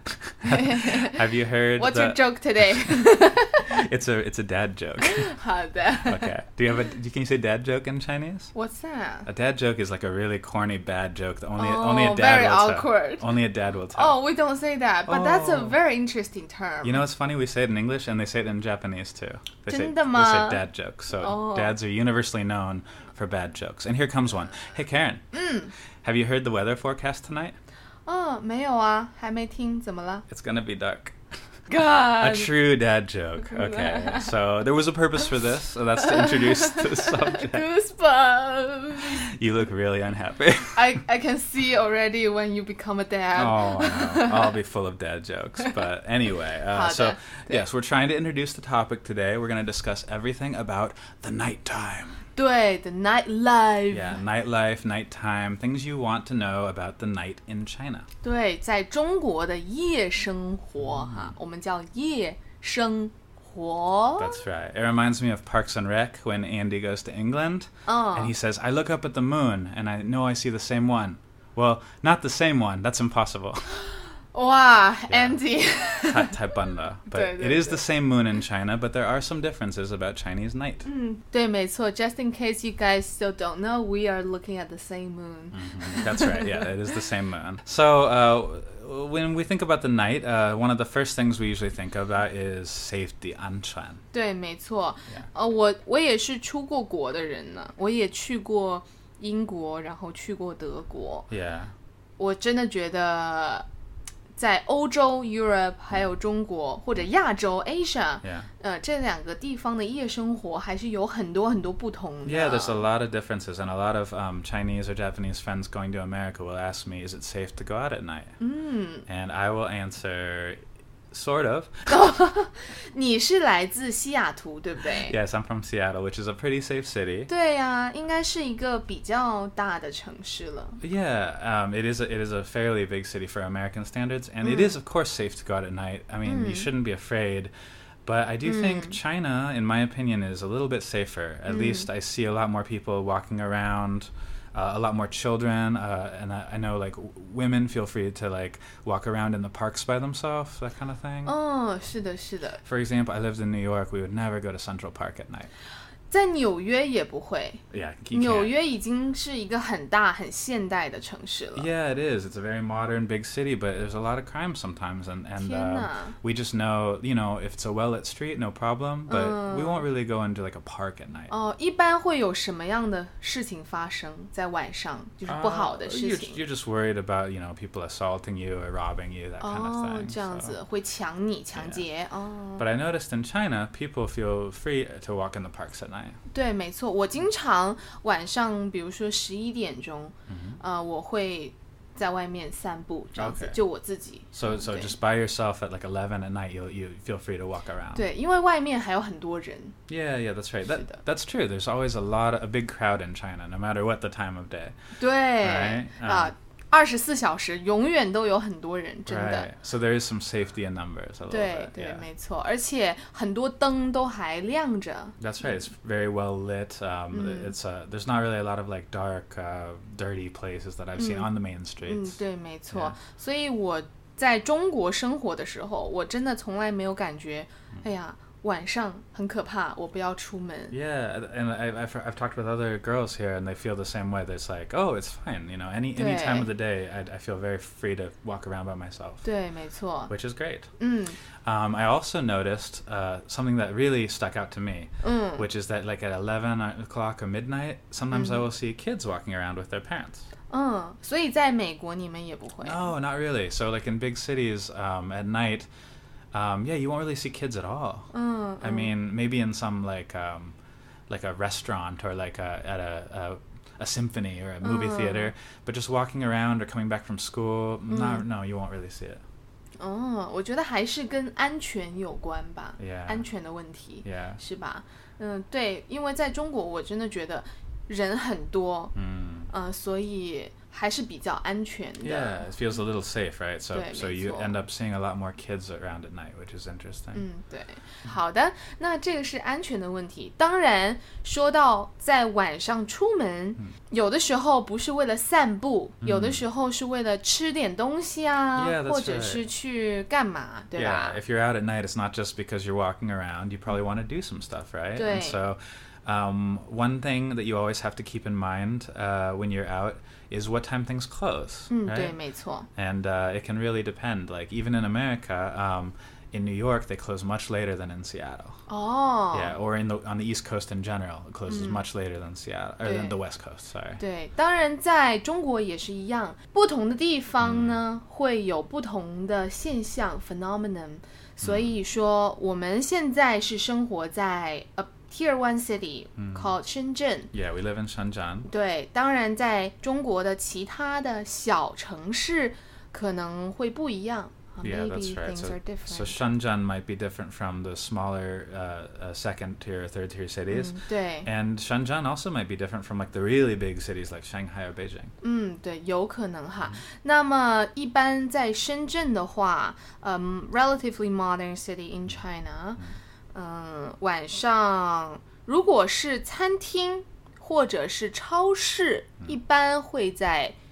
Have you heard? ，What's your the- joke today？ It's a it's a dad joke. 好的。 Okay. Do you have a? do- Can you say dad joke in Chinese? What's that？ A dad joke is like a really corny bad joke that only Oh, only a dad very will tell. awkward. Only a dad will tell. Oh, we don't say that, but that's a Oh. very interesting term. You know, it's funny we say it in English and they say it in Japanese too. They say, they say 真的吗？ dad jokes. So Oh. dads are universally known for bad jokes. And here comes one. Hey, Karen. Mm. Have you heard the weather forecast tonight? 哦，Oh, 没有啊，还没听，怎么了 It's gonna be dark. A ？God， true dad joke. Okay. so there was a purpose for this. So that's to introduce the subject. goosebumps. You look really unhappy. I I can see already when you become a dad. Oh, no. I'll be full of dad jokes. But anyway, uh, Hot so dad. yes, we're trying to introduce the topic today. We're going to discuss everything about the nighttime. 对，the nightlife。 Yeah, nightlife, nighttime, things you want to know about the night in China. 对，在中国的夜生活哈、我们叫夜生活。 That's right. It reminds me of Parks and Rec when Andy goes to England Oh. and he says, I look up at the moon and I know I see the same one. Well, not the same one. That's impossible. 哇、a n d y Ta- Taibanda. But Right, it right, is the right. same moon in China, but there are some differences about Chinese night. 对，没错。Just in case you guys still don't know, we are looking at the same moon、Mm-hmm. That's right. Yeah, it is the same moon. So uh, when we think about the night, uh, one of the first things we usually think about is safety, anchuan. 对，没错。 Yeah. 呃，我我也是出过国的人呢，我也去过英国，然后去过德国。 Yeah. 我真的觉得，在欧洲 Europe 还有中国或者亚洲 Asia， Yeah. 呃，这两个地方的夜生活还是有很多很多不同的。 Yeah, there's a lot of differences, and a lot of um, Chinese or Japanese friends going to America will ask me, "Is it safe to go out at night?" Mm. And I will answer, "Sort of." 你是来自西雅图，对不对 Yes, I'm from Seattle, which is a pretty safe city. 对呀、应该是一个比较大的城市了。 Yeah, um, it is. A, it is a fairly big city for American standards, and it is, of course, safe to go out at night. I mean, you shouldn't be afraid. But I do think China, in my opinion, is a little bit safer. At least I see a lot more people walking around, uh, a lot more children, uh, and I, I know like w- women feel free to like walk around in the parks by themselves, that kind of thing. 嗯，是的，是的， For example, I lived in New York. We would never go to Central Park at night. 在纽约也不会。 Yeah, you can't. 纽约已经是一个很大、很现代的城市了。 Yeah, it is. It's a very modern big city, but there's a lot of crime sometimes, and and uh, Tiena. we just know, you know, if it's a well lit street, no problem. But Oh. we won't really go into like a park at night. 哦、一般会有什么样的事情发生在晚上？就是不好的 Uh, 事 you're, 情。 you're just worried about you know people assaulting you or robbing you that 哦、 kind of thing. Oh，这样 so- 子会抢你、抢劫哦。啊 But I noticed in China, people feel free to walk in the parks at night. 对，没错，我经常晚上，比如说十一点钟，呃，我会在外面散步，这样子 OK 就我自己。嗯 So so Okay. just by yourself at like eleven at night, you will you feel free to walk around. 对，因为外面还有很多人。 Yeah, yeah, that's right. Should, uh, That, that's true. There's always a lot of a big crowd in China, no matter what the time of day. 对 Right，嗯啊，二十四小时永远都有很多人，真的。 Right. So there is some safety in numbers a little 对 bit. 对， yeah. 没错，而且很多灯都还亮着。 That's right. It's very well lit. Um, It's uh, there's not really a lot of like dark, uh, dirty places that I've seen on the main 嗯 streets.，对，没错 Yeah。所以我在中国生活的时候，我真的从来没有感觉，哎呀，晚上很可怕，我不要出门。嗯 Yeah, and I, I've, I've talked with other girls here, and they feel the same way. There's like, oh, it's fine. You know, any any time of the day, I, I feel very free to walk around by myself, 对，没错。 which is great. 嗯 Um, I also noticed uh, something that really stuck out to me, 嗯， which is that like at eleven o'clock or midnight, sometimes I will see kids walking around with their parents. 嗯，所以在美国你们也不会。 No, not really. So, like in big cities, um, at night, um, yeah, you won't really see kids at all. 嗯 I mean, maybe in some like um, like a restaurant or like a, at a, a a symphony or a movie theater, but just walking around or coming back from school, no, no, you won't really see it. 嗯，我觉得还是跟安全有关吧 Yeah. 安全的问题 Yeah, 是吧？嗯，对，因为在中国我真的觉得人很多， Mm. 嗯、所以还是比较安全的。 Yeah, it feels a little safe, right? So, Yeah, so makes you all. end up seeing a lot more kids around at night, which is interesting. 嗯，对，好的，那这个是安全的问题。当然，说到在晚上出门，嗯有的时候不是为了散步，有的时候是为了吃点东西啊 Yeah, that's 或者是去干嘛，对 yeah, 吧 if you're out at night, it's not just because you're walking around. You probably want to do some stuff, right? 对. And so, um, one thing that you always have to keep in mind uh, when you're out is what time things close, 嗯，对， right? 没错， And uh, it can really depend. Like even in America, um, in New York, they close much later than in Seattle. 哦 Yeah, or in the on the East Coast in general, it closes much later than Seattle or Yeah. than the West Coast. Sorry. 对，当然在中国也是一样，不同的地嗯方呢、会有不同的现象 phenomenon。所嗯以说，我们现在是生活在 a tier one city、called 嗯深圳。 Yeah, we live in Shenzhen. 对，当然在中国的其他的小城市可能会不一样。啊 Yeah, Maybe that's right. things So, are different. so Shenzhen might be different from the smaller uh, uh, second tier or third tier cities. 嗯对， And Shenzhen also might be different from like the really big cities like Shanghai or Beijing. 嗯，对，有可能哈。嗯那么一般在深圳的话，嗯，relatively modern city in China，嗯，晚上如果是餐厅或者是超市，一般会在